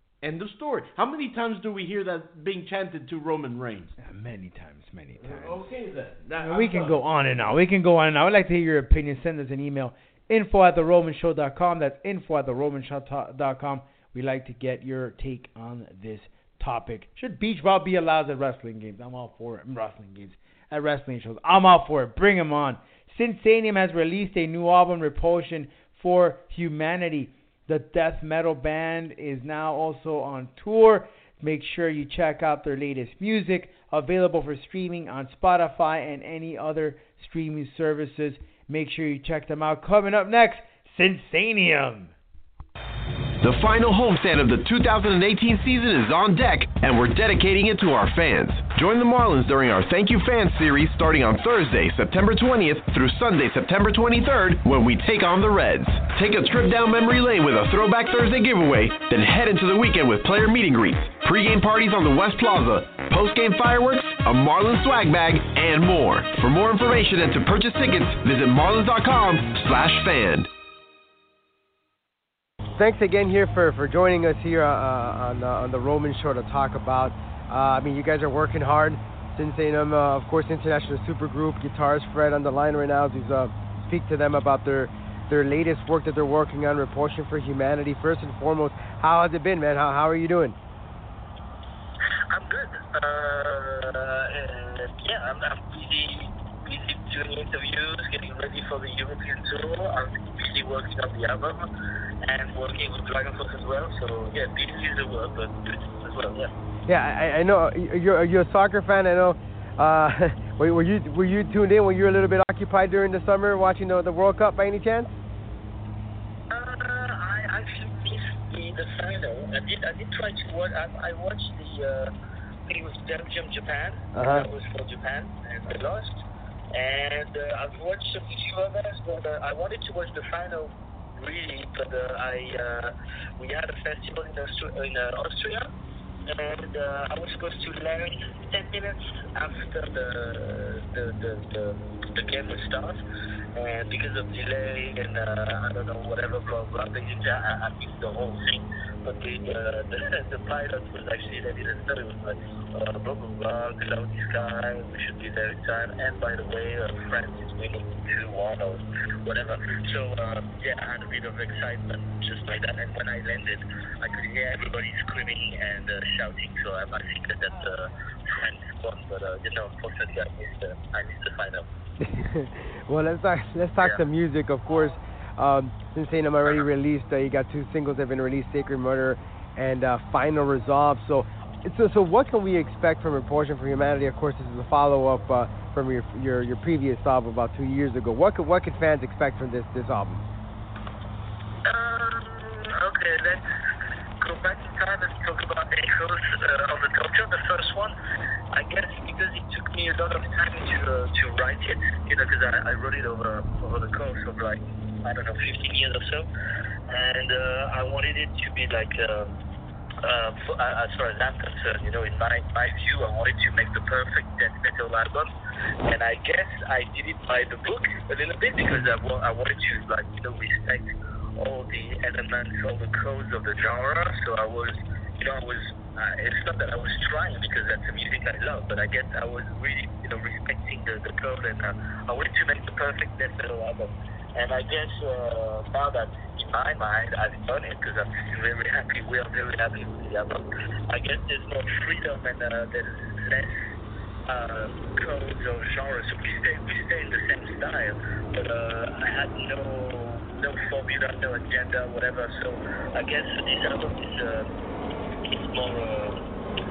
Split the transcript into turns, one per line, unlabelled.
End of story. How many times do we hear that being chanted to Roman Reigns?
Yeah, many times, many times.
Okay then.
I mean, we can go on and on. We can go on and on. I'd like to hear your opinion. Send us an email. Info at theromanshow.com. That's info at theromanshow.com. We like to get your take on this topic. Should beach ball be allowed at wrestling games? I'm all for it. Mm, wrestling games. At wrestling shows. I'm all for it. Bring them on. Sinsaenum has released a new album, Repulsion for Humanity. The death metal band is now also on tour. Make sure you check out their latest music, available for streaming on Spotify and any other streaming services. Make sure you check them out. Coming up next, Sinsaenum.
The final homestand of the 2018 season is on deck, and we're dedicating it to our fans. Join the Marlins during our Thank You Fans series starting on Thursday, September 20th through Sunday, September 23rd, when we take on the Reds. Take a trip down memory lane with a Throwback Thursday giveaway, then head into the weekend with player meeting greets, pregame parties on the West Plaza, postgame fireworks, a Marlins swag bag, and more. For more information and to purchase tickets, visit marlins.com slash fan.
Thanks again here for, for joining us here uh, on uh, on the Roman Show to talk about. Uh, I mean, you guys are working hard. Sinsaenum, uh, of course, International Supergroup guitarist Fred on the line right now. To uh, speak to them about their their latest work that they're working on, Repulsion for Humanity. First and foremost, how has it been, man? How how are you doing?
I'm good. Uh, yeah, I'm, I'm doing interviews, getting ready for the European tour. I'm busy working on the album and working with DragonForce as well. So yeah, busy is the word, but good as well. Yeah.
Yeah, I, I know you're you're a soccer fan. I know. Uh, were were you were you tuned in? Were you a little bit occupied during the summer watching the, the World Cup by any chance?
Uh, I actually missed the, the final. I did I did try to watch. I, I watched the. Uh, I think it was Belgium Japan.
Uh-huh.
That was for Japan, and they lost. And uh, I've watched a few others, but uh, I wanted to watch the final really. But uh, I uh, we had a festival in, Austria, in uh, Austria, and uh, I was supposed to land 10 minutes after the the the, the, the game would start. And because of delay and uh, I don't know whatever blah blah, basically I, I missed the whole thing. But the uh, the, the pilot was actually they didn't know it like uh, blah blah blah, cloudy sky, we should be there in time. And by the way, uh, France is winning two one or whatever. So uh, yeah, I had a bit of excitement just like that. And when I landed, I could hear everybody screaming and uh, shouting. So I, I think that that uh, France won. But uh, you know, unfortunately, I missed uh, I missed the final.
well, let's talk. Let's talk
Yeah.
music, of course. Um, I'm already released, uh, you got two singles that have been released: "Sacred Murder" and uh, "Final Resolve." So, so, so what can we expect from Repulsion for Humanity? Of course, this is a follow-up uh, from your, your your previous album about two years ago. What could what could fans expect from this this album?
Um, okay, let's go back in time and talk about Echoes uh, of the Tortured, the first one. I guess because it took me a lot of time to uh, to write it, you know, because I, I wrote it over over the course of like I don't know 15 years or so, and uh, I wanted it to be like. Uh, uh, for, uh, as far as I'm concerned, you know, in my my view, I wanted to make the perfect death metal album, and I guess I did it by the book a little bit because I, wa- I wanted to like you know respect all the elements, all the codes of the genre. So I was, you know, I was uh, it's not that I was trying because that's the music I love, but I guess I was really, you know, respecting the, the code and uh, I wanted to make the perfect death metal album. And I guess uh, now that in my mind I've done it because I'm very happy, we are very happy with the album. I guess there's more freedom and uh, there's less uh, codes or genres. So we stay, we stay in the same style, but uh, I had no no formula, no agenda, whatever. So I guess this album is uh, it's more. Uh,